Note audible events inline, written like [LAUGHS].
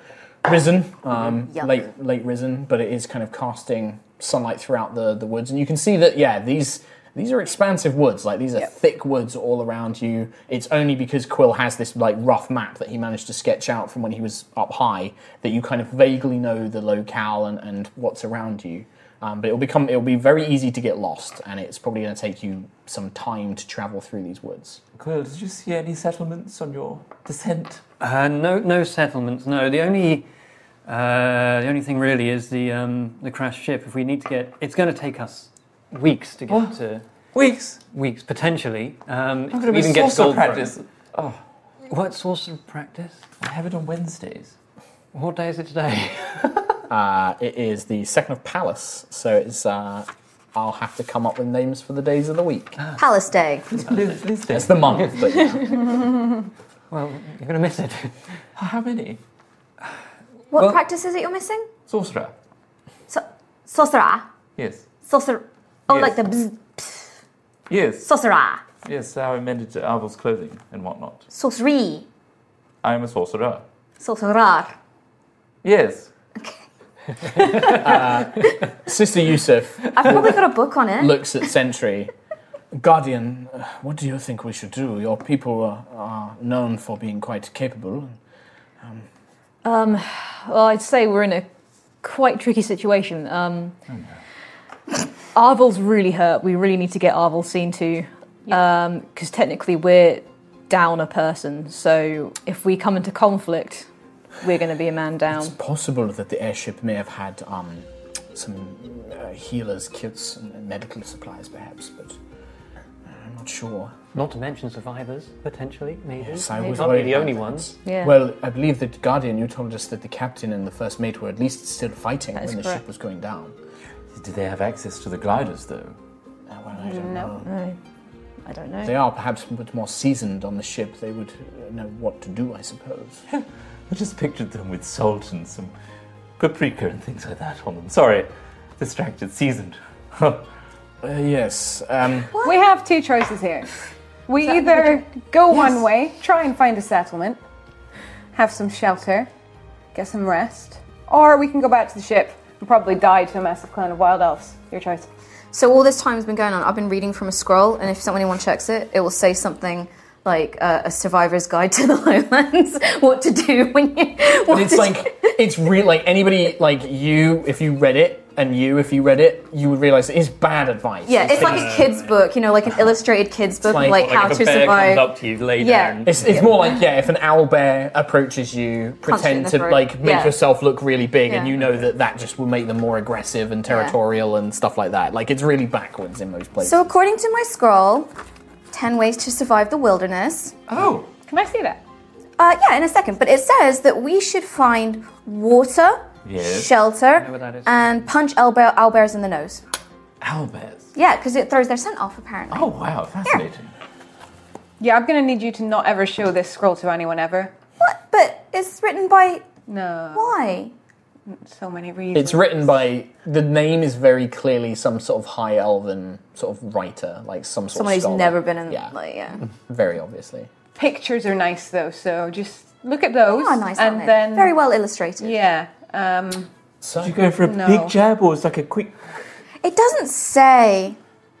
risen, um, Yuck. late, late risen, but it is kind of casting sunlight throughout the, the woods, and you can see that yeah, these these are expansive woods. Like these are thick woods all around you. It's only because Quill has this like rough map that he managed to sketch out from when he was up high that you kind of vaguely know the locale and, and what's around you. Um, but it'll become it'll be very easy to get lost, and it's probably going to take you some time to travel through these woods. Quill, did you see any settlements on your descent? Uh, no, no settlements. No, the only uh, the only thing really is the um, the crashed ship. If we need to get, it's going to take us weeks to get to weeks, weeks potentially. Um, I'm if gonna we miss even get to sorcerer Goldborough. practice. Oh. What sorcerer practice? I have it on Wednesdays. What day is it today? [LAUGHS] Uh, it is the second of Palace, so it's. Uh, I'll have to come up with names for the days of the week. Palace Day. It's the month, but yeah. [LAUGHS] well, you're going to miss it. [LAUGHS] How many? What Well- practice is it you're missing? Sorcerer. So, sorcerer. Yes. Sorcerer. Oh, Yes. like the bzz, Yes. sorcerer. Yes, how I mended Arvel's clothing and whatnot. Sorcery. I am a sorcerer. Sorcerer. Yes. Sister Yusuf I've probably got a book on it. looks at Sentry. Guardian, uh, what do you think we should do? Your people are, are known for being quite capable. Um, well, I'd say we're in a quite tricky situation. Um, Arvel's really hurt. We really need to get Arvel seen to, because technically we're down a person. So if we come into conflict, we're going to be a man down. It's possible that the airship may have had um, some uh, healers' kits and medical supplies, perhaps, but uh, I'm not sure. Not to mention survivors potentially. Maybe. Yes, I was Can't be worried the about only that. ones. Well, I believe that Guardian, you told us that the captain and the first mate were at least still fighting That when is the correct. ship was going down. Did they have access to the gliders, though? Uh, well, I don't know. Mm, No, I don't know. If They are perhaps a bit more seasoned on the ship. They would uh, know what to do, I suppose. I just pictured them with salt and some paprika and things like that on them. Sorry, distracted, seasoned. [LAUGHS] Huh. Uh, yes. [LAUGHS] Um, We have two choices [LAUGHS] here. We either go one way, try and find a settlement, have some shelter, get some rest, or we can go back to the ship and probably die to a massive clan of wild elves. Your choice. So all this time has been going on. I've been reading from a scroll, and if someone- anyone checks it, it will say something [LAUGHS] like uh, a survivor's guide to the [LAUGHS] lowlands. what to do when you? What But it's to like it's real. Like anybody, like you, if you read it, and you, if you read it, you would realize it's bad advice. [LAUGHS] yeah, it's like a things- kid's book, you know, [LAUGHS] like an illustrated kid's book, like- of like, like how if a to bear survive. comes up to you, lay Yeah. down. It's, it's more like yeah, if an owl bear approaches you, Punch it in pretend the to throat. like make Yeah. yourself look really big, and Yeah. you know that that just will make them more aggressive and territorial and stuff like that. Like it's really backwards in most places. So according to my scroll, ten ways to survive the wilderness. Oh. Can I see that? Uh, yeah, in a second. But it says that we should find water, Yes. shelter, I know what that is. and punch owlbear, owlbears in the nose. Albert. Yeah, because it throws their scent off, apparently. Oh, wow, fascinating. Yeah, I'm gonna need you to not ever show this scroll to anyone ever. What? But it's written by. No. Why? So many reasons. It's written by the name is very clearly some sort of high elven sort of writer, like some sort Someone of who's scholar. never been in. Like, yeah. Mm-hmm. Very obviously. Pictures are nice though, so just look at those. They are nice, and aren't they? then Very well illustrated. Yeah. Um, So Did you go for a No. big jab or was like a quick? It doesn't say.